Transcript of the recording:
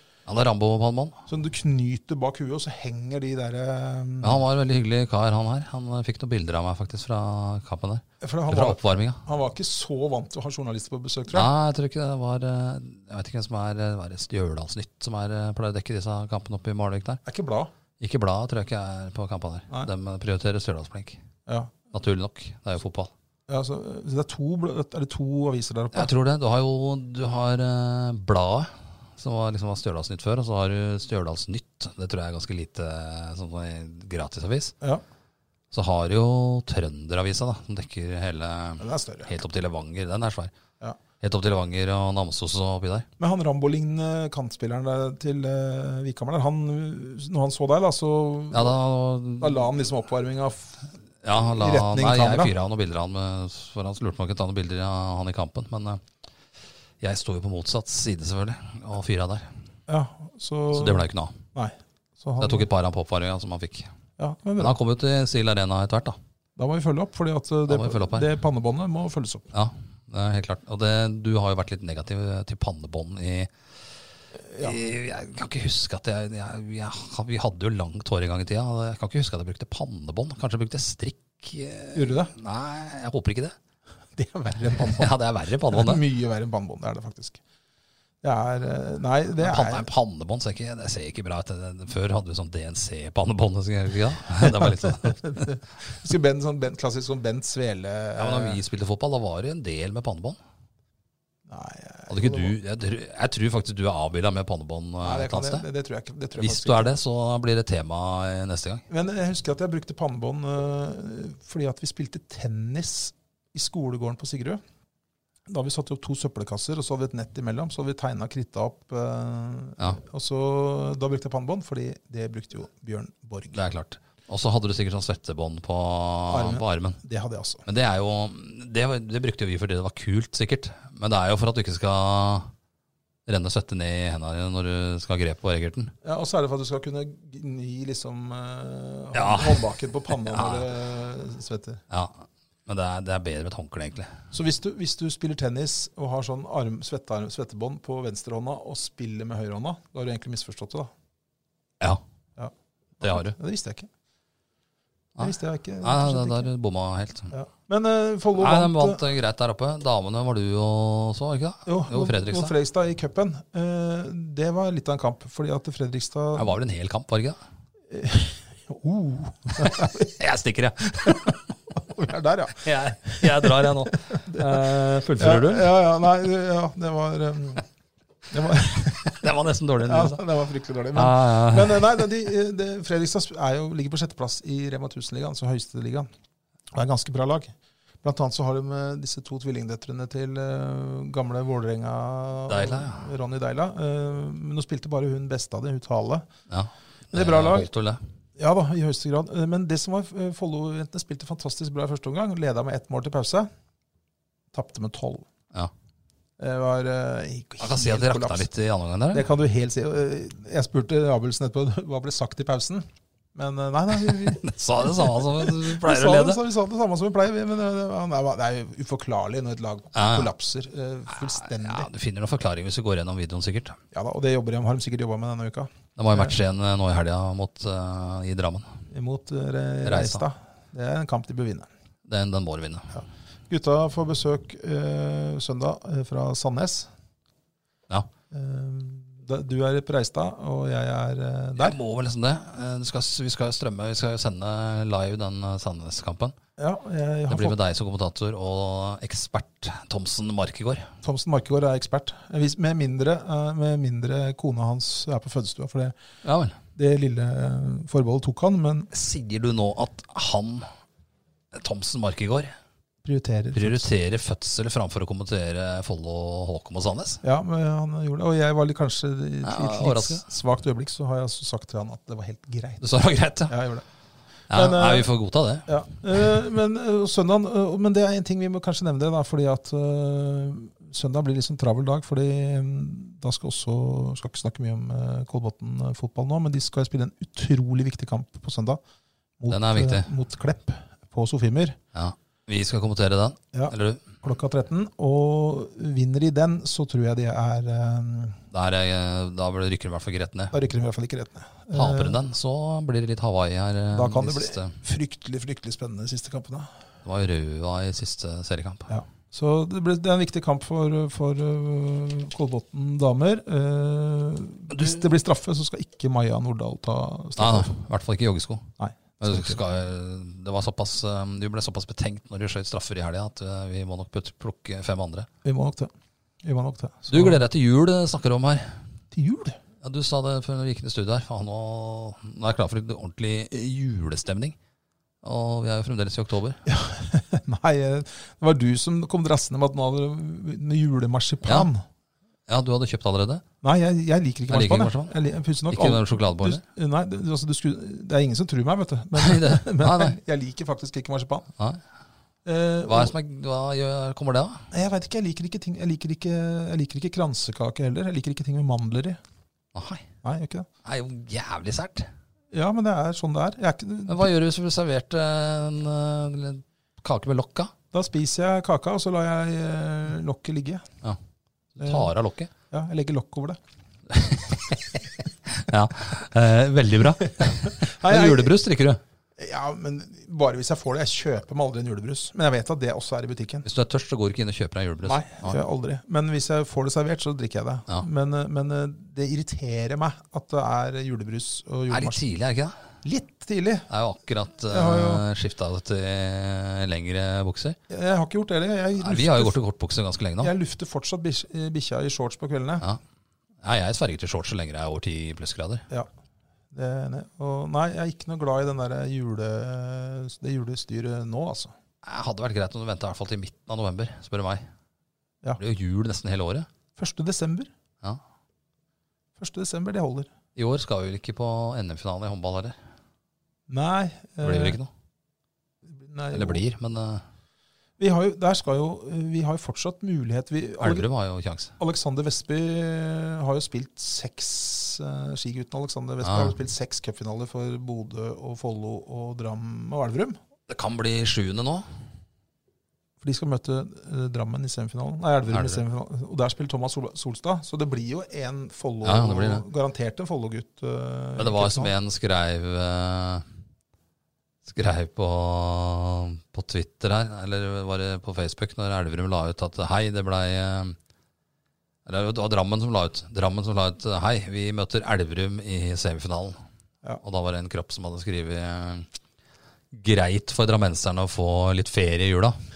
Han er Rambo-palmen. som du knyter bak huet, og så henger de der eh, Men han var en veldig hyggelig kar, han her. Han eh, fikk noen bilder av meg faktisk fra kampen der. For han Fra var, oppvarminga. han var ikke så vant til å ha journalister på besøk, tror jeg. Nei, jeg tror ikke det var eh, Jeg vet ikke hvem som er eh, hva er det, Stjørdalsnytt som er, eh, pleier å dekke disse kampene oppe i Malvik der. Det er ikke bladet. Ikke bladet tror jeg ikke er på kampene Nei. der. De prioriterer Stjørdalsblink. Ja. Naturlig nok. Det er jo fotball. Ja, så, så det er, to, bl- er det to aviser der oppe? Jeg tror det. Du har jo du har eh, Bladet, som var, liksom, var Stjørdalsnytt før, og så har du Stjørdalsnytt. Det tror jeg er ganske lite eh, sånn sånn gratisavis. Ja, Så har du jo Trønderavisa, da, som dekker hele den er større. Helt opp til Levanger. Den er svær. Ja. Helt opp til Levanger og Namsos og oppi der. Men han Rambo-lignende kantspilleren der til eh, Vikhammer der, han, når han så deg, da, så Ja, da, da la han liksom oppvarminga f- ja, han la, i retning nei, jeg kamera. fyra av noen bilder av han, med- for han lurte på om han kunne ta noen bilder av han i kampen. Men eh, jeg sto jo på motsatt side, selvfølgelig, og fyra der. Ja, så, Så det ble jo ikke noe av. Nei. Så han, Jeg tok et par av på oppvarminga som han fikk. ja, det var Men bra. han kom jo til Steel Arena etter hvert, da. Da må vi følge opp, fordi at eh, Da det, må vi følge opp her. det pannebåndet må følges opp. Ja, det er helt klart. Og det, du har jo vært litt negativ til pannebånd i, i Jeg kan ikke huske at jeg, jeg, jeg Vi hadde jo langt hår en gang i tida. og Jeg kan ikke huske at jeg brukte pannebånd. Kanskje jeg brukte strikk. eh, Gjorde du det? Nei, jeg håper ikke det. Det er verre enn pannebånd. Ja, det er verre Det er pannebånd, det. mye verre enn pannebånd, det er det faktisk. Det er eh, Nei, det Men er Panne, pannebånd ser ikke, det ser ikke bra ut. Det- det- Før hadde vi sånn DNC-pannebånd. husker jeg ikke, da. Det var litt sånn. Husker Bent, sånn Bent, klassisk sånn Bent Svele Ja, men da vi spilte fotball, da var det en del med pannebånd. Nei, jeg- Hadde ikke du, jeg, tror- jeg tror faktisk du er avbilda med pannebånd nei eh, det, et kan, annet det, sted. det, det tror jeg ikke. Det tror jeg Hvis faktisk du er det, så blir det tema eh, neste gang. Men jeg husker at jeg brukte pannebånd eh, fordi at vi spilte tennis i skolegården på Sigrud. Da hadde vi satt opp to søppelkasser, og så hadde vi et nett imellom. Så hadde vi tegna kritta opp. eh, Ja. Og så, Da brukte jeg pannebånd, fordi det brukte jo Bjørn Borg. Det er klart. Og så hadde du sikkert sånn svettebånd på, Armen. på armen. Det hadde jeg også. Men det er jo det, var- det brukte jo vi fordi det var kult, sikkert. Men det er jo for at du ikke skal renne svette ned i hendene dine når du skal ha grep på regelten. Ja, Og så er det for at du skal kunne gni liksom eh, Ja. håndbaken på panna Ja. når du svetter. Ja. Men det er, det er bedre med et håndkle, egentlig. Så hvis du, hvis du spiller tennis og har sånn arm, svettearm, svettebånd på venstrehånda og spiller med høyrehånda, da har du egentlig misforstått det, da. Ja. Ja. Det har du. Ja, Det visste jeg ikke. Nei. Det visste jeg ikke. Nei, Fortsatt nei, ikke. der der bomma helt. Ja. Men eh, Follo Nei, de vant, vant eh, greit der oppe. Damene var du og så, ikke det? eh, jo, jo, mot- Fredrikstad. mot Fredrikstad i cupen. Eh, det var litt av en kamp, fordi at Fredrikstad Det var vel en hel kamp, var det ikke det? oh, Jeg stikker, jeg. Vi er der, ja. Jeg, jeg drar, jeg nå. Eh, fullfører ja, Ja, ja, nei, det- ja, det var em, det var, Det var nesten dårligere ja, enn du sa. det var fryktelig dårlig. Men, Ja, ja. men eh, nei, det- de, eh, det, Fredrikstad sp- er jo, ligger på sjetteplass i Rema 1000-ligaen, så høyeste ligaen. Det er et ganske bra lag. Blant annet så har de med disse to tvillingdøtrene til eh, gamle Vålerenga Deila, ja. Ronny Deila. eh, men nå spilte bare hun beste av det, hun Tale. Ja. Det er bra lag. Holdt vel det. Ja da, i høyeste grad. Eh, Men det som var, eh, Follo-jentene spilte fantastisk bra i første omgang. Leda med ett mål til pause. Tapte med tolv. Ja. Det var eh, gikk Man kan si at helt det kollaps. rakna litt i andre omgang der. Det kan du helt si. Eh, Jeg spurte Abelsen etterpå hva ble sagt i pausen. Men eh, nei, nei, vi, vi, vi, Sa det samme som du pleier sa å det, lede. sa- vi sa det samme som vi pleier. vi, Men eh, det var- det er jo uforklarlig når et lag Ja, ja. kollapser eh, Ja, fullstendig. Du finner noen forklaring hvis du går gjennom videoen, sikkert. Ja da, Og det jobber de, har de sikkert jobba med denne uka. Det var jo match igjen eh, nå i helga mot eh, i Drammen. Imot eh, Reistad. Reistad. Det er en kamp de bør vinne. Den, den må du vinne. Gutta får besøk eh, søndag eh, fra Sandnes. Ja. Eh, da- du er på Reistad, og jeg er eh, der. Jeg må vel nesten det. Eh, Du skal, vi skal jo strømme, vi skal jo sende live den eh, Sandnes-kampen. Ja, jeg Det har blir fått med deg som kommentator og ekspert Thomsen Markegård. Thomsen Markegård er ekspert. Hvis, med, mindre, eh, med mindre kona hans er på fødestua. For det, Ja vel. det lille eh, forbeholdet tok han, men Sier du nå at han, eh, Thomsen Markegård, prioriterer. prioriterer fødsel framfor å kommentere Follo, Håkom og Sandnes? Ja, men han gjorde det. Og jeg var litt, kanskje i et Ja, litt, overrasket. litt svakt øyeblikk, så har jeg altså sagt til han at det var helt greit. Du sa det var greit, ja. Ja, jeg gjorde det. ja Men, eh, nei, vi får godta det. Ja, eh, men, eh, søndagen, eh, men det er en ting vi må kanskje nevne, da, fordi at eh, søndag blir litt sånn travel dag, fordi mm, da skal også skal ikke snakke mye om eh, Kolbotn fotball nå, men de skal spille en utrolig viktig kamp på søndag mot, Den er viktig. eh, mot Klepp på Sofimyr Ja. Vi skal kommentere den. Ja. Eller du? klokka 13. Og vinner de den, så tror jeg de er eh, Der er, jeg- da blir det rykker det i hvert fall greit ned. Da rykker de i hvert fall ikke rett ned. Taper de den, så blir det litt Hawaii her. eh, Eh, Da kan det de bli- siste. Fryktelig, fryktelig spennende de siste kampene. Det var jo Røa i siste seriekamp. Ja. Så det, ble, det er en viktig kamp for, for øh, Kolbotn damer. Eh, hvis det blir straffe, så skal ikke Maja Nordahl ta Nei, straffe. nei, i hvert fall ikke joggesko. Nei. Men du skal, det var såpass, eh, du ble såpass betenkt når du skjøt straffer i helga, at eh, vi må nok putt- plukke fem andre. Vi må nok til. Vi må nok til. Så- Ah. Du gleder deg til jul, eh, snakker du om her. til jul? Ja, du sa det før vi gikk inn i studio her. Faen, nå, nå er jeg klar for litt ordentlig julestemning. Og vi er jo fremdeles i oktober. Nei, eh, det var du som kom drassende med at nå hadde dere med julemarsipan. Ja, du hadde kjøpt allerede? Nei, jeg, jeg liker ikke Jeg liker ikke marsipan. marsipan. Jeg, jeg, pussig nok, Ikke alle- noen sjokoladeboller? du, nei, du, altså, du skulle, det er ingen som tror meg, vet du. Men, Nei, det- men Ah, nei, nei. jeg liker faktisk ikke marsipan. Nei. Eh, og- Hva, er det som er, hva gjør, kommer det av? Nei, Jeg vet ikke, jeg liker ikke ting Jeg liker ikke, jeg liker ikke kransekake heller. Jeg liker ikke ting med mandler i. Nei, Nei, jeg gjør ikke det. det er jo jævlig sært. Ja, men det er sånn det er. Jeg er ikke, Men hva gjør du hvis du serverte en, eh, en kake med lokka? da spiser jeg kaka, og så lar jeg eh, lokket ligge. Eh, Du tar av lokket? Ja, jeg legger lokk over det. Ja, veldig bra. Eh, Nei, jeg- julebrus drikker du. Ja, men Bare hvis jeg får det. Jeg kjøper meg aldri en julebrus. Men jeg vet at det også er i butikken. Hvis du er tørst, så går du ikke inn og kjøper deg julebrus. Nei, det gjør jeg aldri. Men hvis jeg får det servert, så drikker jeg det. Ja. Men, eh, men eh, det irriterer meg at det er julebrus og Det er litt julemarsipan. tidlig, er det ikke det? Litt tidlig. Det er jo akkurat Jeg har jo- uh, skifta til eh, lengre bukser. Jeg har ikke gjort det heller. Jeg, Nei, vi har jo lufter- gått i kortbukse ganske lenge nå. jeg lufter fortsatt bikkj- bikkja i shorts på kveldene. Ja. Nei, jeg sverger til shorts så lenge det er over 10 plussgrader. Ja. Det, er jeg enig i. og nei, jeg er ikke noe glad i den der jule, det julestyret nå, altså. Det Eh, hadde vært greit om du venta til midten av november, spør du meg. Ja. Det blir jo jul nesten hele året. 1. desember. Ja. 1. desember, det holder. I år skal vi vel ikke på NM-finale i håndball heller. Nei. eh, Det blir vel ikke noe? Nei, Eller blir, men eh, Vi har jo, der skal jo, vi har jo fortsatt mulighet. Vi, Elverum har jo kjangs. Alexander Vestby har jo spilt seks eh, Skigutten Alexander Vestby Ja. har jo spilt seks cupfinaler for Bodø og Follo og Dram og Elverum. Det kan bli sjuende nå. For de skal møte eh, Drammen i semifinalen. Nei, Elverum Elverum. i semifinalen. Og der spiller Thomas Sol Solstad. Så det blir jo en Follo Ja, det blir det. Garantert en Follo-gutt. eh, Men det var i som finalen. en skrev eh, Skrev på, på Twitter her, eller var det på Facebook, når Elverum la ut at hei, det blei eh, Eller det var Drammen som la ut. Drammen som la ut hei, vi møter Elverum i semifinalen. Ja. Og da var det en kropp som hadde skrevet eh, Greit for drammenserne å få litt ferie i jula.